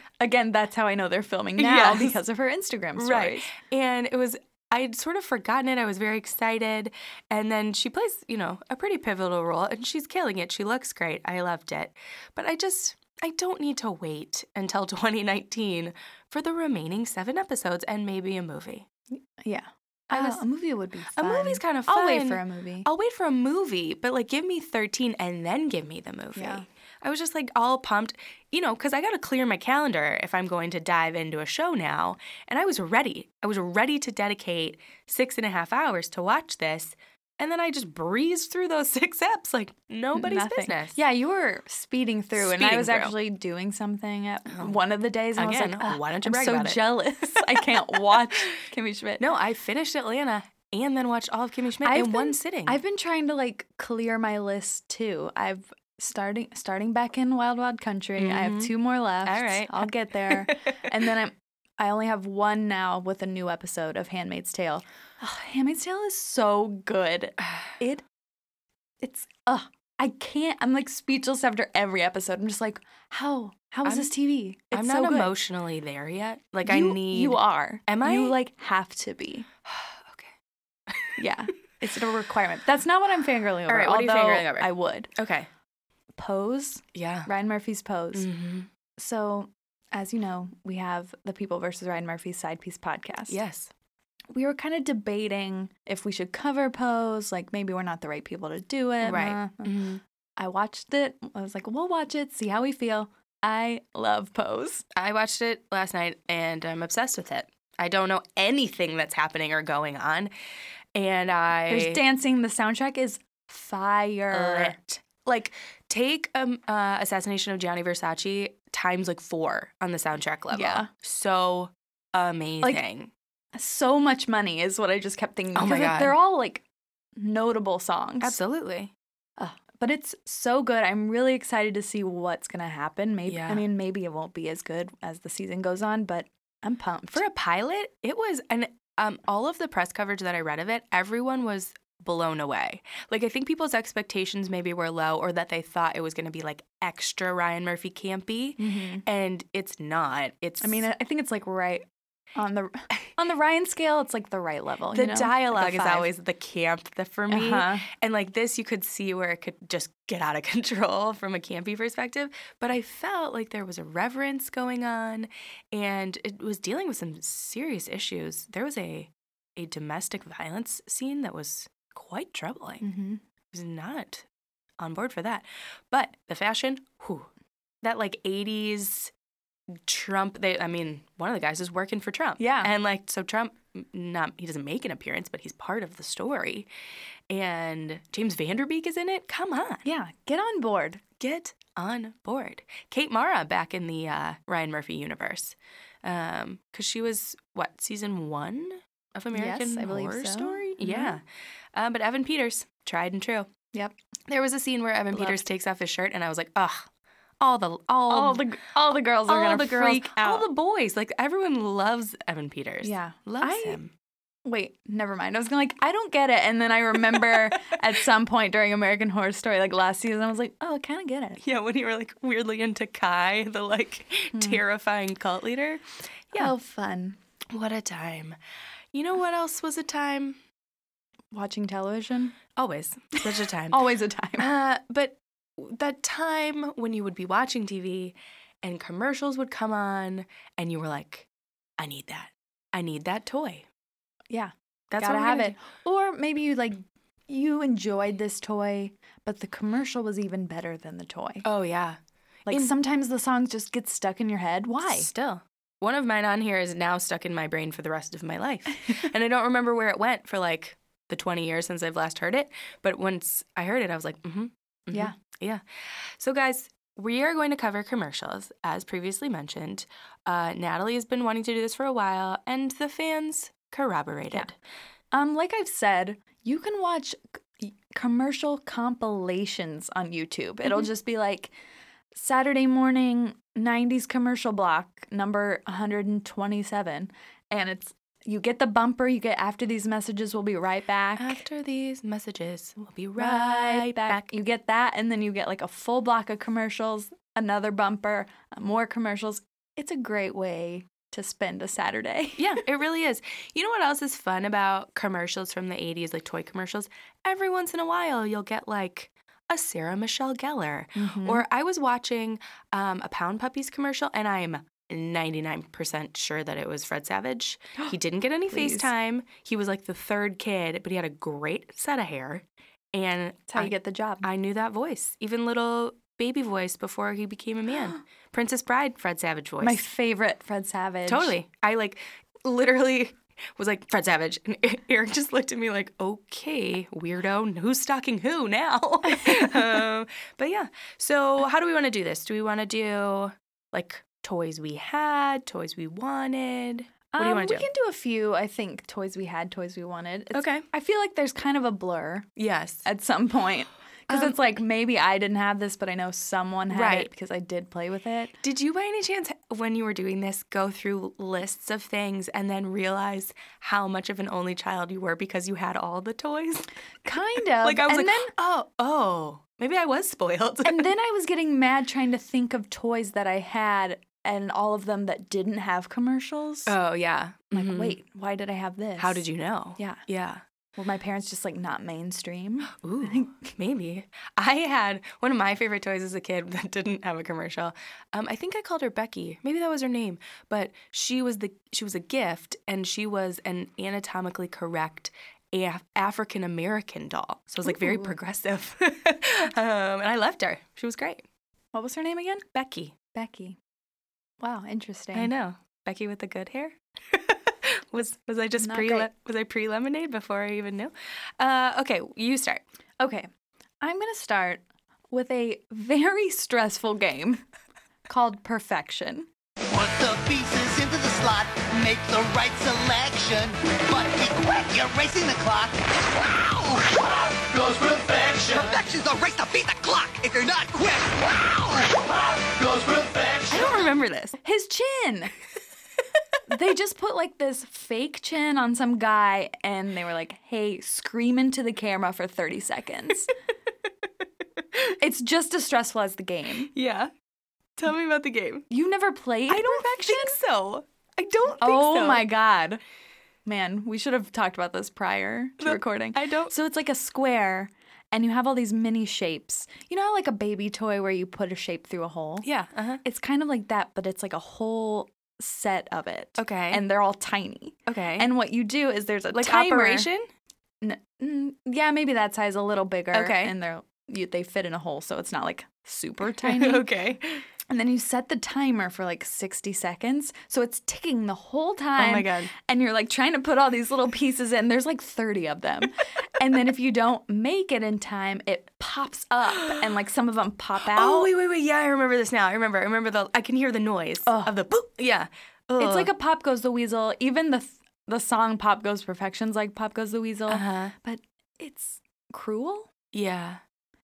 Again, that's how I know they're filming now Yes. because of her Instagram stories. Right. And it was I'd sort of forgotten it. I was very excited. And then she plays, you know, a pretty pivotal role and she's killing it. She looks great. I loved it. But I just I don't need to wait until 2019 for the remaining 7 episodes and maybe a movie. Yeah. I Uh, was- a movie would be fun. A movie's kind of fun. I'll wait for a movie. I'll wait for a movie, but like give me 13 and then give me the movie. Yeah. I was just like all pumped, you know, because I got to clear my calendar if I'm going to dive into a show now. And I was ready. I was ready to dedicate six and a half hours to watch this. And then I just breezed through those six eps like nobody's Nothing. business. Yeah, you were speeding through, and I Speeding was through. Oh. actually doing something at one of the days. And I was Again, like, "Ugh, why don't you I'm brag so about it?" jealous. I can't watch Kimmy Schmidt. No, I finished Atlanta and then watched all of Kimmy Schmidt in been, one sitting. I've been trying to like clear my list too. I've starting starting back in Wild Wild Country. I have Mhm. two more left. All right. I'll get there. and then I'm I only have one now with a new episode of Handmaid's Tale. Ugh, Handmaid's Tale is so good. It it's uh I can't I'm like speechless after every episode. I'm just like, how? How is I'm- this TV? It's I'm so not good. emotionally there yet. Like I You- need you are. Am I? You like have to be. okay. Yeah. It's a requirement. That's not what I'm fangirling over. All right, what are you although fangirling over? I would. Okay. Pose, Yeah. Ryan Murphy's pose. Mm-hmm. So, as you know, we have the People versus Ryan Murphy's Side Piece podcast. Yes. We were kind of debating if we should cover Pose, like maybe we're not the right people to do it. Right. Uh, I watched it. I was like, we'll watch it, see how we feel. I love Pose. I watched it last night and I'm obsessed with it. I don't know anything that's happening or going on. And I. There's dancing. The soundtrack is fire. lit. Like, take um, uh, Assassination of Gianni Versace times like four on the soundtrack level. Yeah. So amazing. So much money is what I just kept thinking. Oh my because God. They're all like notable songs. Absolutely. But it's so good. I'm really excited to see what's going to happen. Maybe Yeah. I mean maybe it won't be as good as the season goes on, but I'm pumped. For a pilot, it was an um, all of the press coverage that I read of it, everyone was blown away. Like I think people's expectations maybe were low or that they thought it was going to be like extra Ryan Murphy campy and it's not. It's I mean, I I think it's like right on the on the Ryan scale, it's like the right level. the you know? Like a dialogue is five. always the camp the, for me. Uh-huh. And like this, you could see where it could just get out of control from a campy perspective. But I felt like there was a reverence going on and it was dealing with some serious issues. There was a, a domestic violence scene that was quite troubling. Mhm. I was not on board for that. But the fashion, whew, that like 80s Trump, they, I mean, one of the guys is working for Trump. Yeah. And like, so Trump, n- not, he doesn't make an appearance, but he's part of the story. And James Vanderbeek is in it. Come on, Yeah, get on board. get on board. Kate Mara back in the uh, Ryan Murphy universe. Because she was, what, season one of American I believe Horror so. Story? Mhm. Yeah. Uh, but Evan Peters, tried and true. Yep. There was a scene where Evan Loved. Peters takes off his shirt, and I was like, ugh, all the all, All the all the girls all are going the to girls, freak out. all the boys, like everyone loves Evan Peters. yeah. loves I- him. Wait, never mind. I was going to like I don't get it and then I remember at some point during American Horror Story like last season I was like, "Oh, I kind of get it." Yeah, when you were like weirdly into Kai, the like terrifying cult leader. Yeah. Oh, fun. What a time. You know what else was a time? Watching television, Always such a time. always a time. Uh, but that time when you would be watching TV and commercials would come on, and you were like, I need that. I need that toy. Yeah. That's gotta what we're have gonna it. Or maybe you like you enjoyed this toy, but the commercial was even better than the toy. Oh yeah. Like in- sometimes the songs just get stuck in your head. Why? Still. One of mine on here is now stuck in my brain for the rest of my life. and I don't remember where it went for like the 20 years since I've last heard it, but once I heard it I was like, mm-hmm. mhm, Yeah. Yeah. So guys, we are going to cover commercials as previously mentioned. Uh, Natalie has been wanting to do this for a while and the fans corroborated. Um, like I've said, you can watch c- commercial compilations on YouTube. It'll Mm-hmm. just be like Saturday morning 90s commercial block number 127 and it's you get the bumper, you get after these messages we'll be right back. After these messages, we'll be right back. You get that, and then you get like a full block of commercials, another bumper, uh, more commercials. It's a great way to spend a Saturday. yeah, it really is. You know what else is fun about commercials from the 80s, like toy commercials? Every once in a while, you'll get like a Sarah Michelle Gellar. Mm-hmm. Or I was watching um, a Pound Puppies commercial, and I'm 99% sure that it was Fred Savage. He didn't get any Please. FaceTime. He was like the third kid, but he had a great set of hair. And That's how I, you get the job. I knew that voice, even little baby voice before he became a man. Princess Bride, Fred Savage voice. My favorite Fred Savage. Totally. I like literally was like Fred Savage, and E-, Eric just looked at me like, "Okay, weirdo, who's stalking who now?" um, but yeah. So how do we want to do this? Do we want to do like toys we had, toys we wanted? What do you Um, want to We do? can do a few, I think, toys we had, toys we wanted. It's- Okay. I feel like there's kind of a blur Yes. at some point. Because it's like maybe I didn't have this, but I know someone had Right. it because I did play with it. Did you, by any chance, when you were doing this, go through lists of things and then realize how much of an only child you were because you had all the toys? Kind of. Like I was and like, then oh, oh, maybe I was spoiled. and then I was getting mad trying to think of toys that I had and all of them that didn't have commercials. Oh yeah. I'm like, wait, why did I have this? How did you know? Yeah. Yeah. Were my parents just like not mainstream? Ooh, maybe. I had one of my favorite toys as a kid that didn't have a commercial. Um, I think I called her Becky. Maybe that was her name, but she was the she was a gift, and she was an anatomically correct. Af- African American doll. So it was like very Ooh. progressive. um, and I loved her. She was great. What was her name again? Becky. Becky. Wow, interesting. I know. Becky with the good hair. was was I just Not pre great. was I pre lemonade before I even knew? Uh, okay, you start. Okay, I'm gonna start with a very stressful game called Perfection. Put the pieces into the slot, make the right selection. But be quick, you're racing the clock. Wow! Goes perfection. Perfection's a race to beat the clock. If you're not quick, wow! Goes perfection. I don't remember this. His chin. they just put like this fake chin on some guy, and they were like, "Hey, scream into the camera for 30 seconds." it's just as stressful as the game. Yeah. Tell me about the game. You never played I don't Perfection? think so. I don't think oh so. my god. Man, we should have talked about this prior to The- recording. I don't- So it's like a square and you have all these mini shapes. You know how like a baby toy where you put a shape through a hole? Yeah. Uh-huh. It's kind of like that, but it's like a whole set of it. Okay. And they're all tiny. Okay. And what you do is there's a like timer. operation? N- mm, yeah, maybe that size a little bigger. Okay. And they're you, they fit in a hole, so it's not like super tiny. okay. And then you set the timer for like 60 seconds. So it's ticking the whole time. Oh my god. And you're like trying to put all these little pieces in. There's like 30 of them. and then if you don't make it in time, it pops up and like some of them pop out. Oh wait, wait, wait. Yeah, I remember this now. I remember. I remember the I can hear the noise Ugh. of the boop. Yeah. It's like a Pop Goes the Weasel. Even the the song Pop Goes Perfection's like Pop Goes the Weasel, uh-huh. but it's cruel. Yeah.